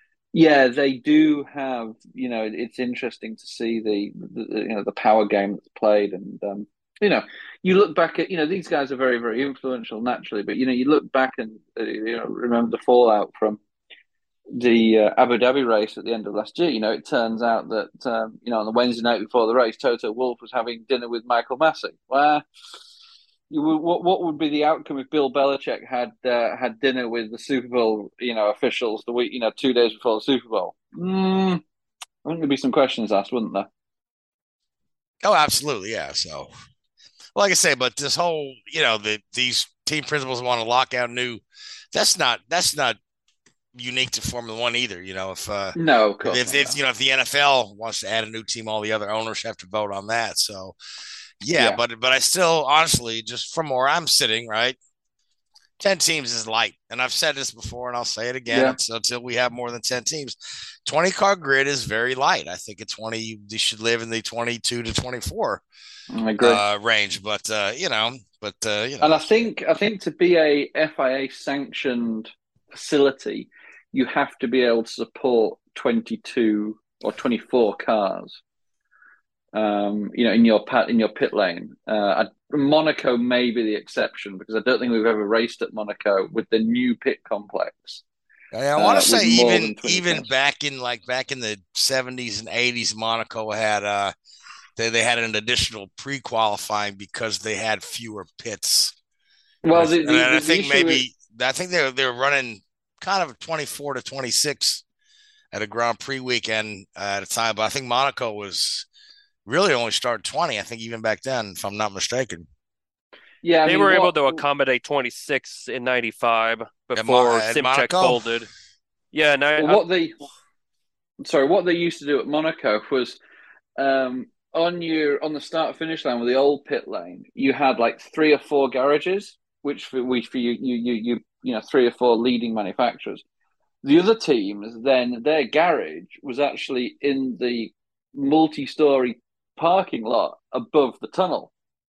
Yeah, they do have. You know, it's interesting to see the, the you know the power game that's played, and um, you know, you look back at you know these guys are very very influential naturally, but you know you look back and uh, you know remember the fallout from the uh, Abu Dhabi race at the end of last year, you know, it turns out that um, you know on the Wednesday night before the race, Toto Wolff was having dinner with Michael Masi. Where you would, what what would be the outcome if Bill Belichick had uh, had dinner with the Super Bowl, you know, officials the week, you know, two days before the Super Bowl? Mm, I think there'd be some questions asked, wouldn't there? Oh, absolutely, yeah. So, like I say, but this whole, you know, the these team principals want to lock out new. That's not that's not unique to Formula One either. You know, if uh, no, if, if you know if the NFL wants to add a new team, all the other owners have to vote on that. So, yeah, yeah, but but I still honestly, just from where I'm sitting, right, ten teams is light, and I've said this before, and I'll say it again yeah. until, until we have more than ten teams. Twenty car grid is very light. I think at twenty, you should live in the twenty-two to twenty-four uh, range. But uh, you know, but uh, you know, and I think I think to be a FIA sanctioned facility, you have to be able to support 22 or 24 cars. Um, you know, in your pit in your pit lane. Uh, Monaco may be the exception because I don't think we've ever raced at Monaco with the new pit complex. I want to uh, say even even cars. back in like back in the 70s and 80s, Monaco had uh they, they had an additional pre-qualifying because they had fewer pits. Well, the, the, I think maybe is... I think they're they're running kind of 24 to 26 at a Grand Prix weekend uh, at a time. But I think Monaco was really only started 20. I think even back then, if I'm not mistaken. Yeah, I they mean, were able to accommodate 26 in 95 before yeah, Simtek folded. Yeah, no. Well, what they sorry, what they used to do at Monaco was um, on your on the start finish line with the old pit lane, you had like three or four garages, which for which for you you you you you know three or four leading manufacturers. The other teams, then their garage was actually in the multi-story parking lot above the tunnel.